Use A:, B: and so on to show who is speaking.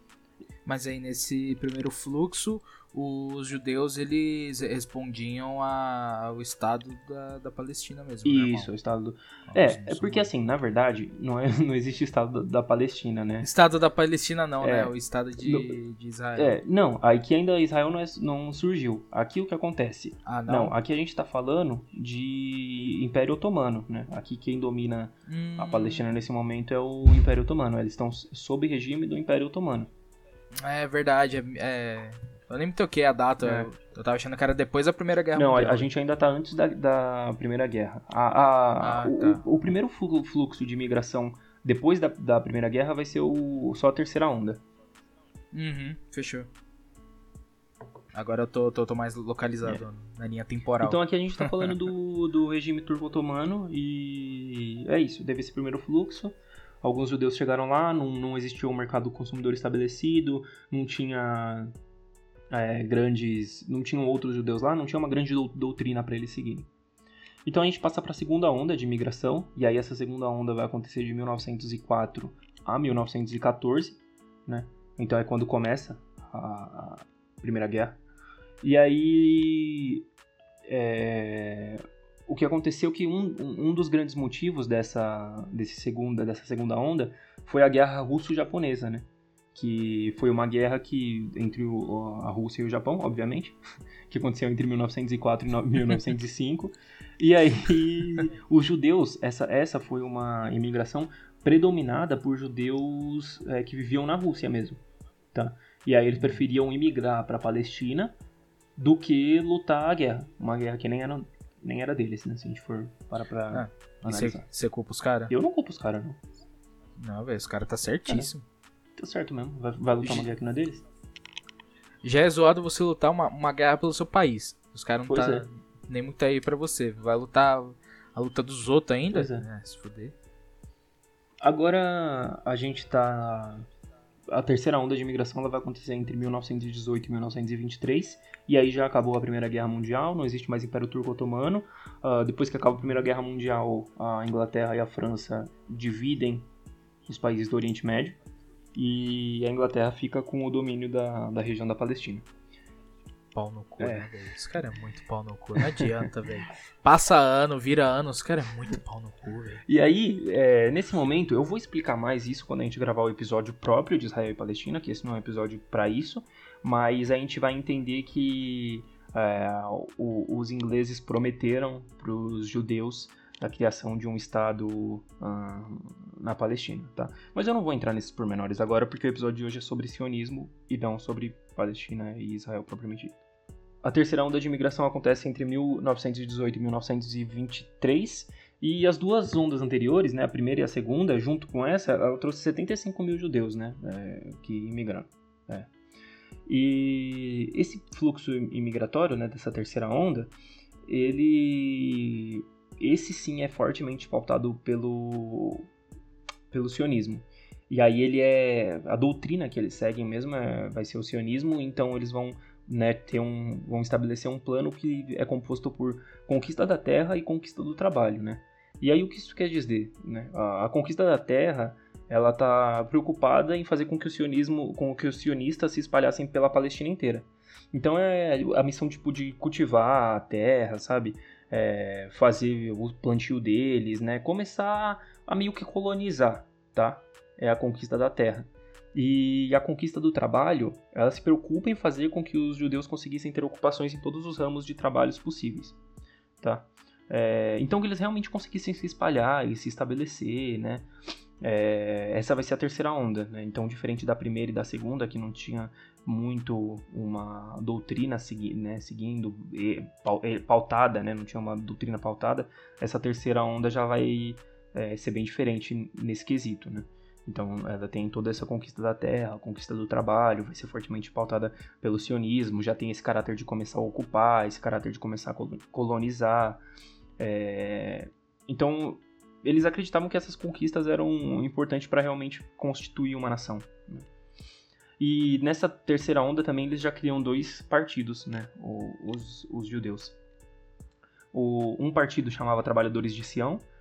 A: Mas aí nesse primeiro fluxo, os judeus eles respondiam a- ao Estado da, da Palestina mesmo. né,
B: Isso, o
A: irmão?
B: Estado do... É, é porque assim, na verdade, não, é, não existe Estado da, da Palestina, né?
A: Estado da Palestina não,
B: É.
A: né? O Estado de, de Israel.
B: É, não, aqui ainda Israel não, é- não surgiu. Aqui o que acontece?
A: Ah,
B: Não,
A: não?
B: aqui a gente tá falando de Império Otomano, né? Aqui quem domina
A: Hum,
B: a Palestina nesse momento é o Império Otomano. Eles estão sob regime do Império Otomano.
A: É verdade. É, é- Eu nem me toquei a data.
B: É.
A: Eu, eu tava achando que era depois da Primeira Guerra
B: Não, a,
A: Mundial.
B: a gente ainda tá antes da, da Primeira Guerra. A, a-
A: Ah,
B: o,
A: tá.
B: o- o primeiro flu- fluxo de imigração depois da, da Primeira Guerra vai ser o, só a terceira onda.
A: Uhum, fechou. Agora eu tô, tô, tô mais localizado na linha temporal.
B: Então aqui a gente tá falando do, do regime turco-otomano e é isso, teve esse primeiro fluxo. Alguns judeus chegaram lá, não, não existia um mercado consumidor estabelecido, não tinha é, grandes. não tinham outros judeus lá, não tinha uma grande dou- doutrina para eles seguirem. Então a gente passa para a segunda onda de imigração, e aí essa segunda onda vai acontecer de 1904 a 1914, né? Então é quando começa a Primeira Guerra. E aí é, o que aconteceu que um, um dos grandes motivos dessa, desse segunda, dessa segunda onda foi a guerra russo-japonesa, né? Que foi uma guerra que entre o- a Rússia e o Japão, obviamente, que aconteceu entre 1904 e no- 1905. e aí os judeus, essa, essa foi uma imigração predominada por judeus é, que viviam na Rússia mesmo, tá? E aí eles preferiam imigrar para a Palestina do que lutar a guerra, uma guerra que nem era nem era deles, né? Se a gente for para pra
A: E você culpa os caras?
B: Eu não culpo os caras, não.
A: Não, velho, os caras tá certíssimo.
B: Tá certo mesmo. Vai, vai lutar uma guerra que não é deles?
A: Já é zoado você lutar uma, uma guerra pelo seu país. Os caras não
B: Pois
A: tá
B: é.
A: nem muito aí pra você. Vai lutar a luta dos outros ainda?
B: Pois é.
A: se fuder.
B: Agora a gente tá. A terceira onda de imigração ela vai acontecer entre 1918 e 1923. E aí já acabou a Primeira Guerra Mundial, não existe mais Império Turco Otomano. Ah, depois que acaba a Primeira Guerra Mundial, a Inglaterra e a França dividem os países do Oriente Médio. E a Inglaterra fica com o domínio da, da região da Palestina.
A: Pau no cu,
B: É.
A: né, velho? Os caras é muito pau no cu. Não adianta, velho. Passa ano, vira ano, os caras é muito pau no cu, velho.
B: E aí, é, nesse momento, eu vou explicar mais isso quando a gente gravar o episódio próprio de Israel e Palestina, que esse não é um episódio para isso, mas a gente vai entender que é, o- os ingleses prometeram para os judeus a criação de um Estado ah, na Palestina, tá? Mas eu não vou entrar nesses pormenores agora, porque o episódio de hoje é sobre sionismo e não sobre Palestina e Israel propriamente dito. A terceira onda de imigração acontece entre 1918 e 1923, e as duas ondas anteriores, né, a primeira e a segunda, junto com essa, ela trouxe 75 mil judeus, né, é, que imigraram. é. E esse fluxo imigratório, né, dessa terceira onda, ele, esse sim é fortemente pautado pelo, pelo sionismo. E aí ele é, a doutrina que eles seguem mesmo é, vai ser o sionismo, então eles vão né, ter um, vão estabelecer um plano que é composto por conquista da terra e conquista do trabalho, né? E aí o que isso quer dizer? Né? A, a conquista da terra, ela tá preocupada em fazer com que o sionismo, com que os sionistas se espalhassem pela Palestina inteira. Então é a missão tipo de cultivar a terra, sabe? É, fazer o plantio deles, né? Começar a meio que colonizar, tá? É a conquista da terra. E a conquista do trabalho, ela se preocupa em fazer com que os judeus conseguissem ter ocupações em todos os ramos de trabalhos possíveis, tá? É, então que eles realmente conseguissem se espalhar e se estabelecer, né? É, essa vai ser a terceira onda, né? Então, diferente da primeira e da segunda, que não tinha muito uma doutrina segui né, seguindo, pau- pautada, né? Não tinha uma doutrina pautada, essa terceira onda já vai é, ser bem diferente nesse quesito, né? Então, ela tem toda essa conquista da terra, conquista do trabalho, vai ser fortemente pautada pelo sionismo, já tem esse caráter de começar a ocupar, esse caráter de começar a colo- colonizar. É, Então, eles acreditavam que essas conquistas eram importantes para realmente constituir uma nação. né? E nessa terceira onda também eles já criam dois partidos, né? o- Os, os judeus. O, um partido chamava Trabalhadores de Sião,